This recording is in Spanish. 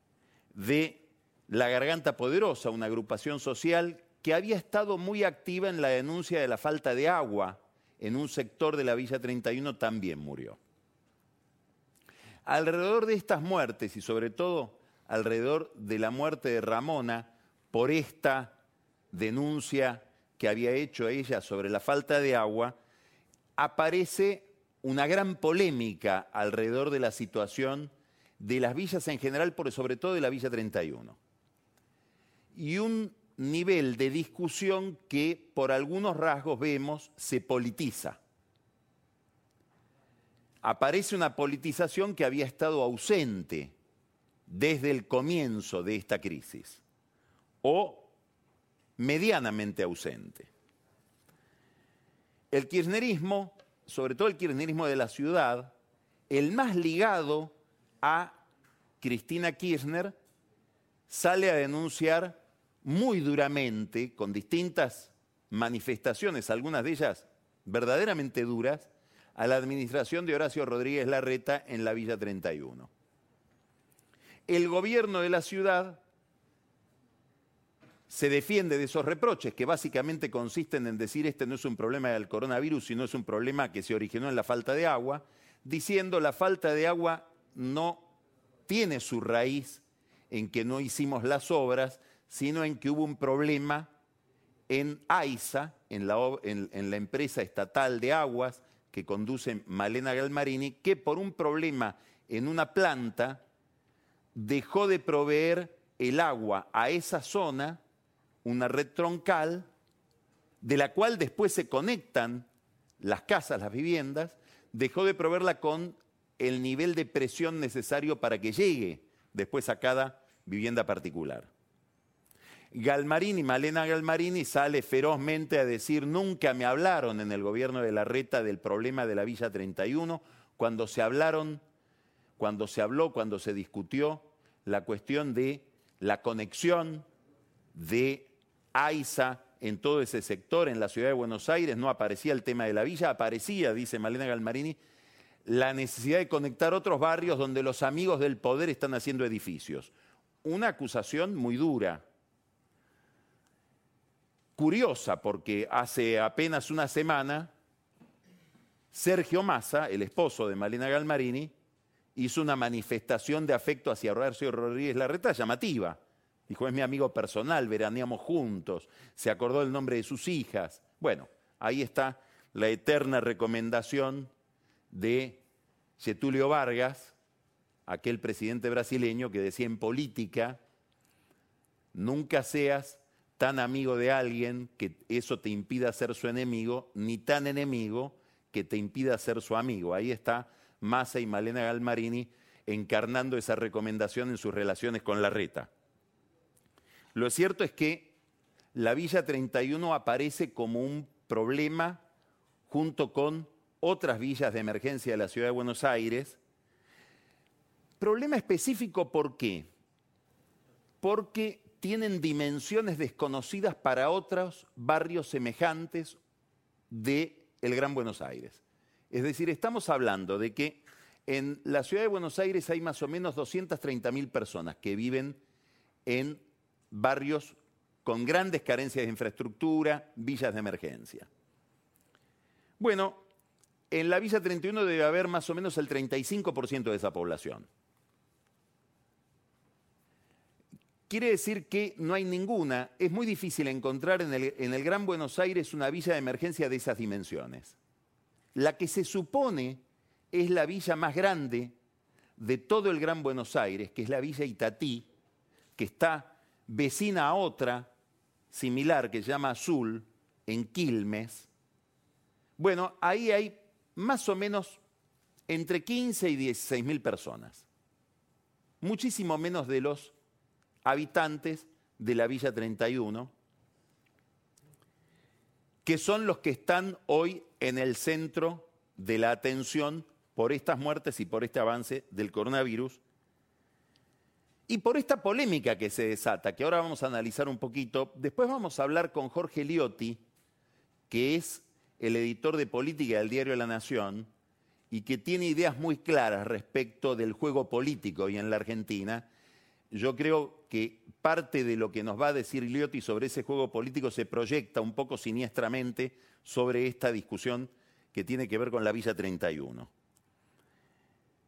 de La Garganta Poderosa, una agrupación social que había estado muy activa en la denuncia de la falta de agua en un sector de la Villa 31, también murió. Alrededor de estas muertes y sobre todo alrededor de la muerte de Ramona por esta denuncia que había hecho ella sobre la falta de agua, aparece una gran polémica alrededor de la situación de las villas en general, pero sobre todo de la Villa 31. Y un nivel de discusión que por algunos rasgos vemos se politiza. Aparece una politización que había estado ausente desde el comienzo de esta crisis o medianamente ausente. El kirchnerismo, sobre todo el kirchnerismo de la ciudad, el más ligado a Cristina Kirchner, sale a denunciar muy duramente, con distintas manifestaciones, algunas de ellas verdaderamente duras, a la administración de Horacio Rodríguez Larreta en la Villa 31 el gobierno de la ciudad se defiende de esos reproches, que básicamente consisten en decir este no es un problema del coronavirus, sino es un problema que se originó en la falta de agua, diciendo la falta de agua no tiene su raíz en que no hicimos las obras, sino en que hubo un problema en AISA, en la, en la empresa estatal de aguas que conduce Malena Galmarini, que por un problema en una planta dejó de proveer el agua a esa zona, una red troncal, de la cual después se conectan las casas, las viviendas, dejó de proveerla con el nivel de presión necesario para que llegue después a cada vivienda particular. Galmarini, Malena Galmarini sale ferozmente a decir, nunca me hablaron en el gobierno de la reta del problema de la Villa 31, cuando se hablaron cuando se habló, cuando se discutió la cuestión de la conexión de AISA en todo ese sector, en la ciudad de Buenos Aires, no aparecía el tema de la villa, aparecía, dice Malena Galmarini, la necesidad de conectar otros barrios donde los amigos del poder están haciendo edificios. Una acusación muy dura, curiosa, porque hace apenas una semana Sergio Massa, el esposo de Malena Galmarini, hizo una manifestación de afecto hacia Horacio Rodríguez Larreta llamativa. Dijo, es mi amigo personal, veraneamos juntos, se acordó el nombre de sus hijas. Bueno, ahí está la eterna recomendación de Getulio Vargas, aquel presidente brasileño que decía en política, nunca seas tan amigo de alguien que eso te impida ser su enemigo, ni tan enemigo que te impida ser su amigo. Ahí está Massa y Malena Galmarini encarnando esa recomendación en sus relaciones con la reta. Lo cierto es que la Villa 31 aparece como un problema junto con otras villas de emergencia de la ciudad de Buenos Aires. Problema específico, ¿por qué? Porque tienen dimensiones desconocidas para otros barrios semejantes del el Gran Buenos Aires. Es decir, estamos hablando de que en la ciudad de Buenos Aires hay más o menos 230.000 personas que viven en barrios con grandes carencias de infraestructura, villas de emergencia. Bueno, en la Villa 31 debe haber más o menos el 35% de esa población. Quiere decir que no hay ninguna, es muy difícil encontrar en el, en el, Gran Buenos Aires una villa de emergencia de esas dimensiones. La que se supone es la villa más grande de todo el Gran Buenos Aires, que es la Villa Itatí, que está vecina a otra similar que se llama Azul, en Quilmes. Bueno, ahí hay más o menos entre 15 y 16 mil personas. Muchísimo menos de los habitantes de la Villa 31, que son los que están hoy en el centro de la atención por estas muertes y por este avance del coronavirus y por esta polémica que se desata, que ahora vamos a analizar un poquito. Después vamos a hablar con Jorge Liotti, que es el editor de política del diario La Nación y que tiene ideas muy claras respecto del juego político y en la Argentina. Yo creo que parte de lo que nos va a decir Liotti sobre ese juego político se proyecta un poco siniestramente sobre esta discusión que tiene que ver con la Villa 31.